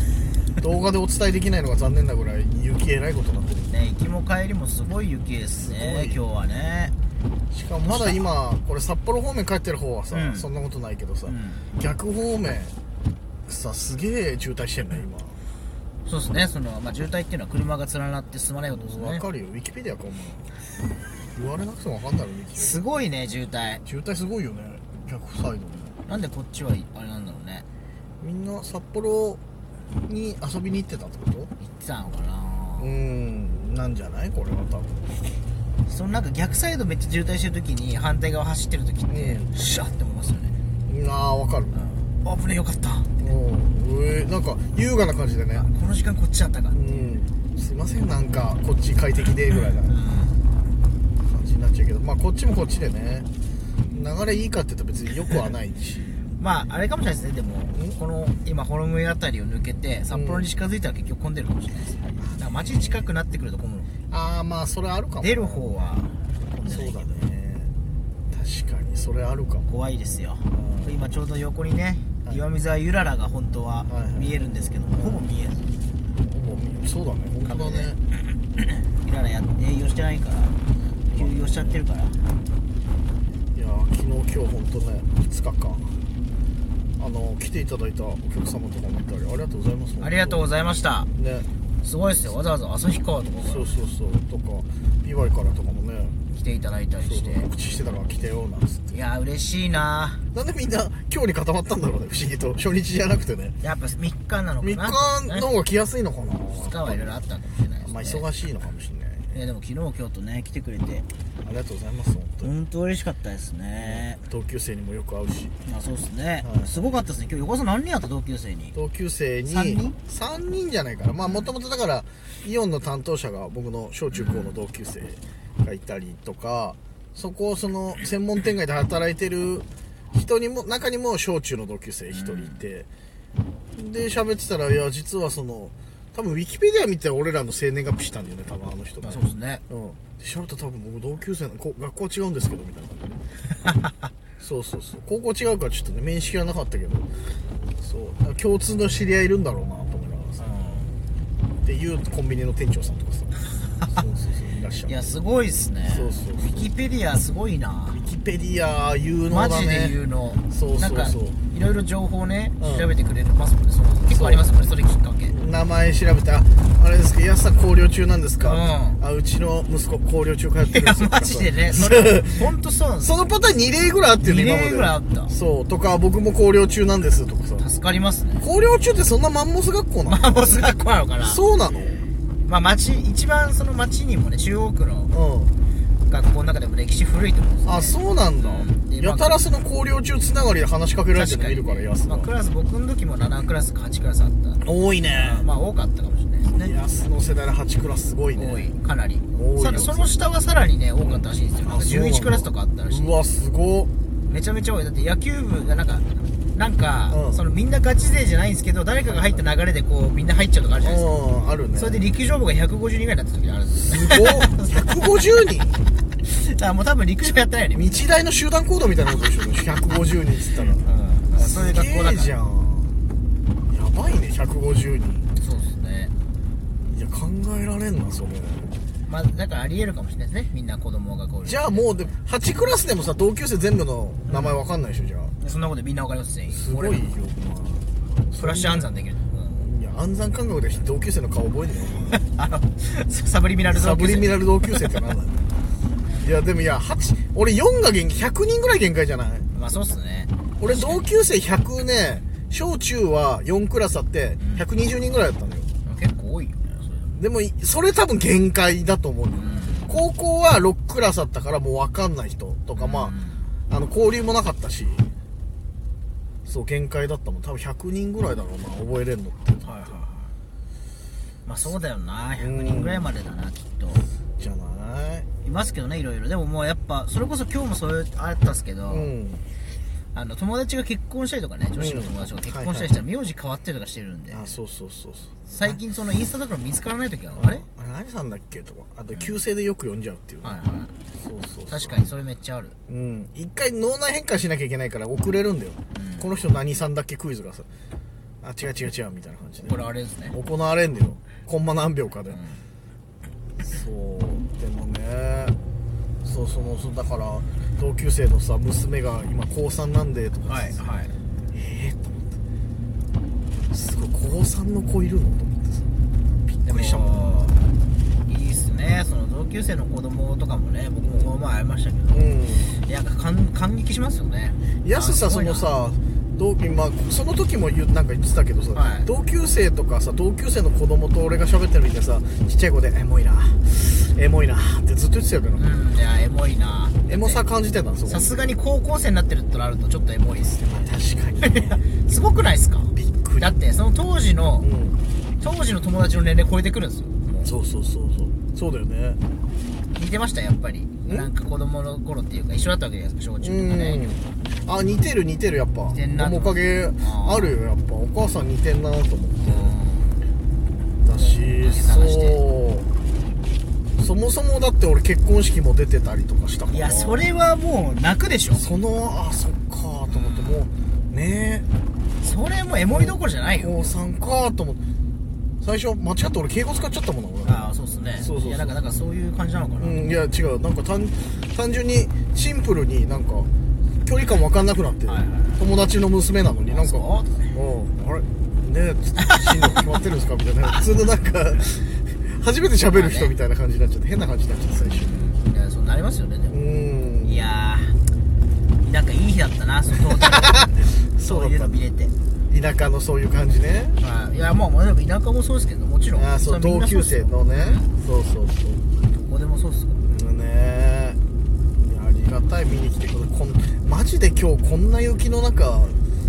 動画でお伝えできないのが残念なぐらい、雪えらいことになってる。ね行きも帰りもすごい雪ですすね今日はねしかもまだ今、これ札幌方面帰ってる方はさ、うんそんなことないけどさ、うん逆方面、さ、すげえ渋滞してんね、今。そうですねそのまあ渋滞っていうのは車が連なって進まないことですわねかるよ、ウィキペディアかお前言われなくてもわかんないよウィキペディすごいね渋滞ア渋滞すごいよね逆サイドねなんでこっちはあれなんだろうねみんな札幌に遊びに行ってたってこと行ってたのかうーなんなんじゃないこれは多分そのなんか逆サイドめっちゃ渋滞してる時に反対側走ってる時ってうシャッて思いますよねああわかるあ危ねえよかったうんえー、なんか優雅な感じでねこの時間こっちだったかうんすいませんなんかこっち快適でぐらいな感じになっちゃうけどまあこっちもこっちでね流れいいかって言ったら別によくはないしまああれかもしれないですねでもんこの今ホロムウェイあたりを抜けて札幌に近づいたら結局混んでるかもしれないですだから街近くなってくると混むああまあそれあるかも出る方は混んでそないうけどだね確かにそれあるかも怖いですようん今ちょうど横にねはい岩見沢ゆららが本当ははいはい見えるんですけどほぼ見えるそうだね本当だねゆららや営業してないから休業しちゃってるからいやー昨日今日本当ね2日間あの来ていただいたお客様とかもいたりありがとうございますありがとうございざいましたますねすごいですよわざわざ旭川とかかそらうそうそうとか PY からとかもね来ていただいたりそうしてそう告知してたから来てよなんつっていや嬉しいななんでみんな今日に固まったんだろうね不思議と初日じゃなくてねやっぱ3日なのか3な日の方が来やすいのかな2日はいろいろあったかもしれないです、ね、まあ忙しいのかもしれないいやでも昨日今日とね来てくれてありがとうございます本当に本当嬉しかったですね同級生にもよく会うしまあそうですね、はいすごかったですね今日横尾さん何人やった同級生に同級生に三人三人じゃないかなまあもともとだからイオンの担当者が僕の小中高の同級生がいたりとかそこをその専門店街で働いてる人にも中にも小中の同級生一人いて、で喋ってたらいや実はその多分ウィキペディア見て俺らの生年月日したんだよね多分あの人ねまあそうですねうんで調べたら多分僕同級生のこ学校は違うんですけどみたいな そうそうそう高校違うからちょっとね面識はなかったけどそうだから共通の知り合いいるんだろうなと思いながらさっていうコンビニの店長さんとかさそうそうそういらっしゃいるやすごいっすねそうそうそうウィキペディアすごいなウィキペディア有能マだジでね言うの、そうそうそうなんかいろいろ情報ねうん調べてくれますもんね、その結構ありますもんねそれきっ かけ名前調べてああれですか安さん考慮中なんですか、うあうちの息子考慮中通ってるんですいよやマジでねそれ本当そうなんです そのパターン2例ぐらいあってるね今まで二例ぐらいあったそうとか僕も考慮中なんですとかさ助かりますね高陵中ってそんなマンモス学校なの、まあボス学校なのかなそうなのまあ町一番その町にもね中央区のうん学校の中でも歴史古いと思うんですよねあそうなんだ、うんでやたらその高陵中つながりで話しかけられて確るのか見にるから安まが、あ、クラス僕の時も7クラスか8クラスあっ多いねたまあ多かったかもしれないですね安の世代の8クラスすごいね多いかなり多いさらその下はさらにね多かったらしいんですよなんかそうなんだ11クラスとかあったらしいうわすごっめちゃめちゃ多いだって野球部がなんかなんか、うんそのみんなガチ勢じゃないんですけど誰かが入った流れでこうみんな入っちゃうとかあるじゃないですかうんあるねそれで陸上部が150人ぐらいになった時あるんですすごっ150人よだからもう多分陸上やってないよね日大の集団行動みたいなことでしょ150人っつったらうんそういう学校だかすげえらじゃんやばいね150人そうですねいや考えられんなそれまあだからありえるかもしれないですねみんな子供がこうじゃあもうで8クラスでもさ同級生全部の名前わかんないでしょじゃあそんなことみんなわかります全員すごい俺よもフラッシュ暗算できる、いや暗算感覚で同級生の顔覚えてるよあのササブリミナルサブリミルナル同級生ってなんだよいやでもいや8俺4が限界100人ぐらい限界じゃないまあそうっすね俺同級生100ね小中は4クラスあって120人ぐらいだったのよ結構多いよねそれでもいそれ多分限界だと思うよう高校は6クラスあったからもう分かんない人とかまああの交流もなかったしそう限界だったもん多分100人ぐらいだろうな覚えれんのってんはいはいはまあそうだようなん100人ぐらいまでだなきっとじゃないいますけどねいろいろでももうやっぱそれこそ今日もそういうあったっすけど、うんあの友達が結婚したりとかね女子の友達が結婚したりしたら名字変わったりとかしてるんで、あそうそうそうそう最近そのインスタとか見つからない時はああれれあれ何さんだっけとかあと旧姓でよく呼んじゃうっていう、はいはいそうそうそう確かにそれめっちゃあるうん一回脳内変換しなきゃいけないから遅れるんだよ、この人何さんだっけクイズがさあ違う違う違うみたいな感じでこれあれですね行われんだよコンマ何秒かで、そうでもねそうそのそうだから同級生のさ娘が今高3なんでとかはいさはいええと思ってすごい高3の子いるのと思ってさびっでくもりしたもんいいっすねその同級生の子供とかもね僕もこの前会いましたけどうんいや感感激しますよねやすさあすそごいのなさ同期まあその時も言うなんか言ってたけどさ、はい同級生とかさ同級生の子供と俺が喋ってるみたいなさちっちゃい子で「エモいなエモいな」ってずっと言ってたようねんいやエモいなエモさ感じてたんそこさすがに高校生になってるとなるとちょっとエモいっすね確かに すごくないっすかびっくりだってその当時のうん当時の友達の年齢超えてくるんですよそうそうそうそうそうだよね似てましたやっぱりなんか子供の頃っていうか一緒だったわけじゃないですか小中うとかねんあ似てる似てるやっぱ似てんな面影あるよやっぱお母さん似てんなと思ってだしけ探してそうそもそもだって俺結婚式も出てたりとかしたかうんらいやそれはもう泣くでしょそのあそっかと思ってもうねそれもエモいどころじゃないえよ高3かと思って最初間違って俺敬語使っちゃったもんな俺ああそうっすねそうそうそうやなんかなんかそういう感じなのかな、うんいや違うなんか単単純にシンプルになんか距離感分かんなくなって、はいはいは友達の娘なのになんか「そううんあれねえつ進路決まってるんですか?」みたい な普通のなんか初めて喋る人みたいな感じになっちゃって変な感じになっちゃって最初いやそうなりますよねでもうんいやーなんかいい日だったなその 当時そういうの見れて田舎のそういう感じねはいいやまあまあでも田舎もそうですけどもちろんああそうれみん同な級っす生よのねそうそうそうどこでもそうっすよねえいやありがたい見に来てくだこんマジで今日こんな雪の中